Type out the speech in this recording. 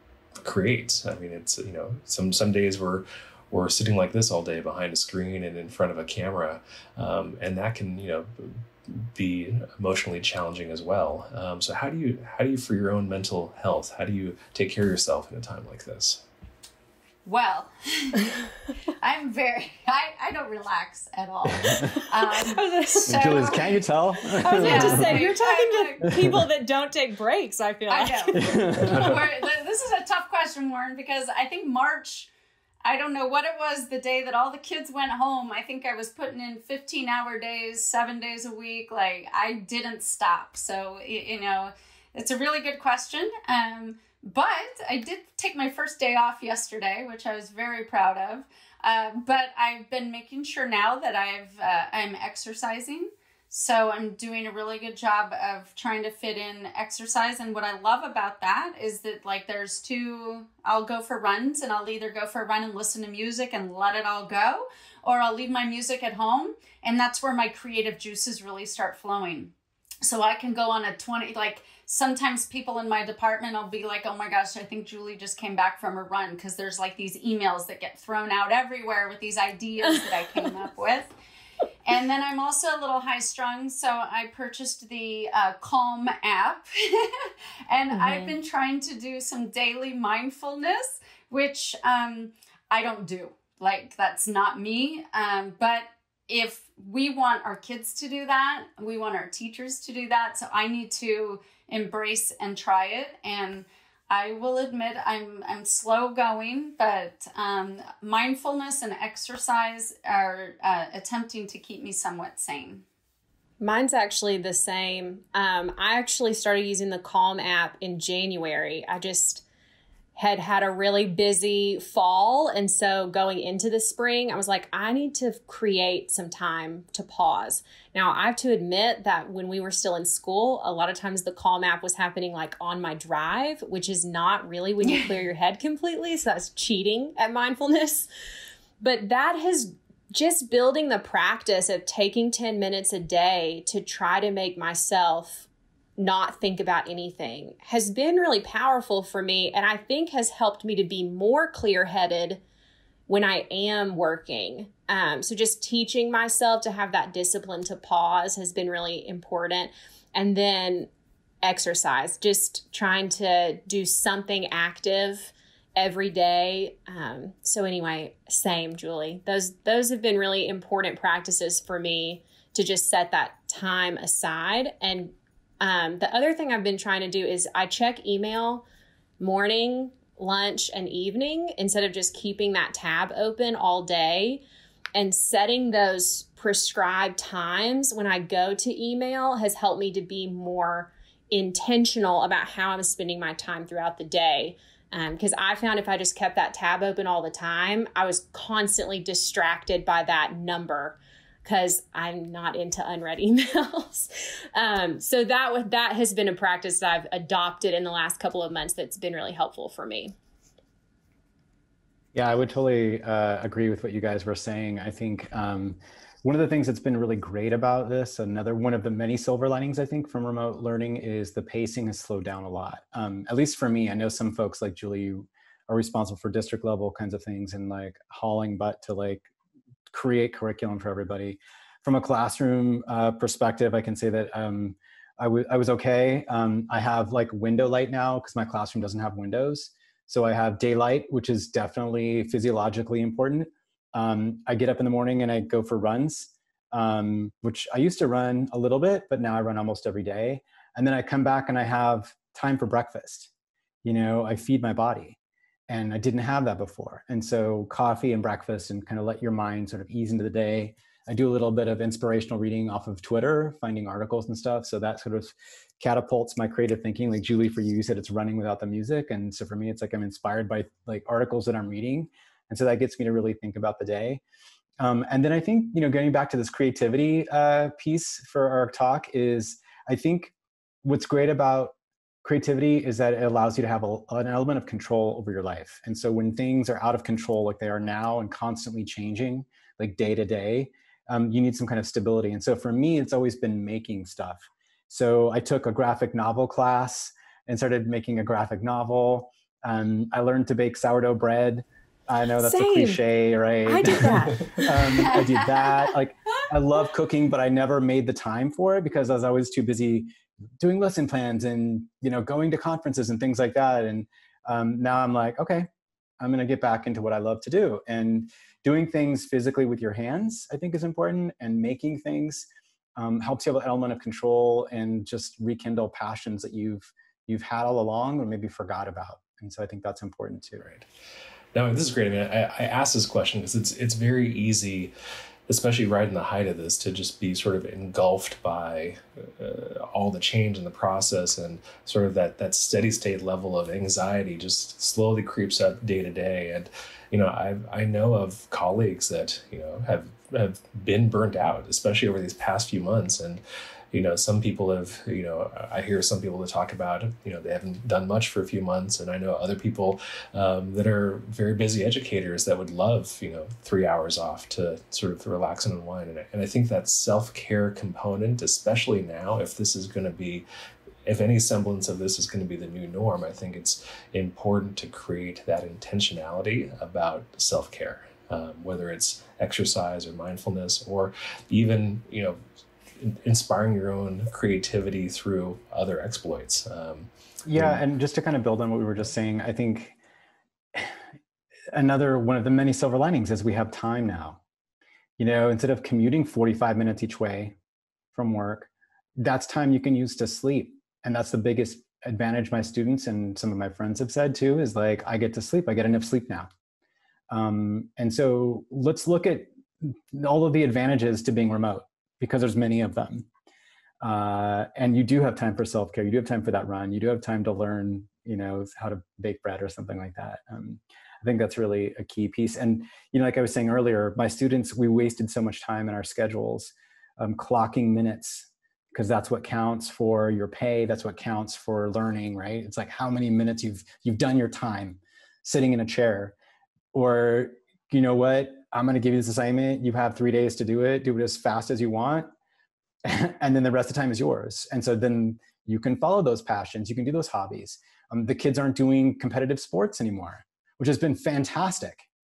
creates. I mean, it's you know some some days we're we're sitting like this all day behind a screen and in front of a camera, um, and that can you know be emotionally challenging as well. Um, so how do you how do you for your own mental health? How do you take care of yourself in a time like this? Well, I'm very, I, I don't relax at all. Um, so, Julius, can you tell? I was yeah, to say, you're talking to people that don't take breaks, I feel like. I know. this is a tough question, Warren, because I think March, I don't know what it was the day that all the kids went home. I think I was putting in 15 hour days, seven days a week. Like, I didn't stop. So, you know, it's a really good question. Um, but I did take my first day off yesterday, which I was very proud of. Uh, but I've been making sure now that I've uh, I'm exercising. So I'm doing a really good job of trying to fit in exercise. And what I love about that is that like there's two I'll go for runs and I'll either go for a run and listen to music and let it all go, or I'll leave my music at home. And that's where my creative juices really start flowing. So I can go on a 20 like sometimes people in my department will be like, oh my gosh, I think Julie just came back from a run because there's like these emails that get thrown out everywhere with these ideas that I came up with. And then I'm also a little high strung, so I purchased the uh, Calm app. and mm-hmm. I've been trying to do some daily mindfulness, which um, I don't do. Like, that's not me. Um, but if we want our kids to do that, we want our teachers to do that. So I need to embrace and try it. And I will admit I'm I'm slow going, but um, mindfulness and exercise are uh, attempting to keep me somewhat sane. Mine's actually the same. Um, I actually started using the Calm app in January. I just had had a really busy fall. And so going into the spring, I was like, I need to create some time to pause. Now, I have to admit that when we were still in school, a lot of times the Calm app was happening like on my drive, which is not really when you clear your head completely. So that's cheating at mindfulness. But that has just building the practice of taking 10 minutes a day to try to make myself not think about anything has been really powerful for me and I think has helped me to be more clear headed when I am working. Um, so just teaching myself to have that discipline to pause has been really important. And then exercise, just trying to do something active every day. Um, so anyway, same, Julie. Those those have been really important practices for me to just set that time aside and um, the other thing I've been trying to do is I check email morning, lunch, and evening instead of just keeping that tab open all day and setting those prescribed times when I go to email has helped me to be more intentional about how I'm spending my time throughout the day. Because um, I found if I just kept that tab open all the time, I was constantly distracted by that number because I'm not into unread emails. um, so that that has been a practice that I've adopted in the last couple of months that's been really helpful for me. Yeah, I would totally uh, agree with what you guys were saying. I think um, one of the things that's been really great about this, another one of the many silver linings I think from remote learning is the pacing has slowed down a lot. Um, at least for me, I know some folks like Julie are responsible for district level kinds of things and like hauling butt to like create curriculum for everybody. From a classroom uh, perspective, I can say that um, I, was okay. Um, I have like window light now because my classroom doesn't have windows. So I have daylight, which is definitely physiologically important. Um, I get up in the morning and I go for runs, um, which I used to run a little bit, but now I run almost every day. And then I come back and I have time for breakfast. You know, I feed my body and I didn't have that before. And so coffee and breakfast and kind of let your mind sort of ease into the day. I do a little bit of inspirational reading off of Twitter, finding articles and stuff. So that sort of catapults my creative thinking. Like Julie, for you, you said it's running without the music. And so for me, it's like I'm inspired by like articles that I'm reading. And so that gets me to really think about the day. Um, and then I think, you know, getting back to this creativity uh, piece for our talk is I think what's great about creativity is that it allows you to have a, an element of control over your life. And so when things are out of control, like they are now and constantly changing, like day to day, um, you need some kind of stability. And so for me, it's always been making stuff. So I took a graphic novel class and started making a graphic novel. Um, I learned to bake sourdough bread. I know that's Same. a cliche, right? I did that. um, I did that. Like, I love cooking, but I never made the time for it because I was always too busy doing lesson plans and you know going to conferences and things like that and um, now i'm like okay I'm going to get back into what I love to do. And doing things physically with your hands, I think, is important, and making things um, helps you have an element of control and just rekindle passions that you've you've had all along or maybe forgot about. And so I think that's important too. Right. Now this is great. I mean, I, I asked this question because it's it's very easy especially right in the height of this, to just be sort of engulfed by uh, all the change in the process and sort of that that steady state level of anxiety just slowly creeps up day to day. And you know, I I know of colleagues that you know have have been burnt out, especially over these past few months, and you know some people have you know i hear some people that talk about you know they haven't done much for a few months. And i know other people um, that are very busy educators that would love you know three hours off to sort of relax and unwind. And I, and I think that self-care component especially now if this is going to be if any semblance of this is going to be the new norm, I think it's important to create that intentionality about self care, um, whether it's exercise or mindfulness, or even you know inspiring your own creativity through other exploits. Um, yeah, and just to kind of build on what we were just saying, I think another one of the many silver linings is we have time now. You know, instead of commuting 45 minutes each way from work, that's time you can use to sleep. And that's the biggest advantage my students and some of my friends have said too is like, I get to sleep, I get enough sleep now. Um, and so let's look at all of the advantages to being remote because there's many of them. Uh, and you do have time for self care. You do have time for that run. You do have time to learn, you know, how to bake bread or something like that. Um, I think that's really a key piece. And you know, like I was saying earlier, my students, we wasted so much time in our schedules, um, clocking minutes because that's what counts for your pay. That's what counts for learning, right? It's like how many minutes you've you've done your time sitting in a chair, or you know what? I'm going to give you this assignment. You have three days to do it. Do it as fast as you want. and then the rest of the time is yours. And so then you can follow those passions. You can do those hobbies. Um, the kids aren't doing competitive sports anymore, which has been fantastic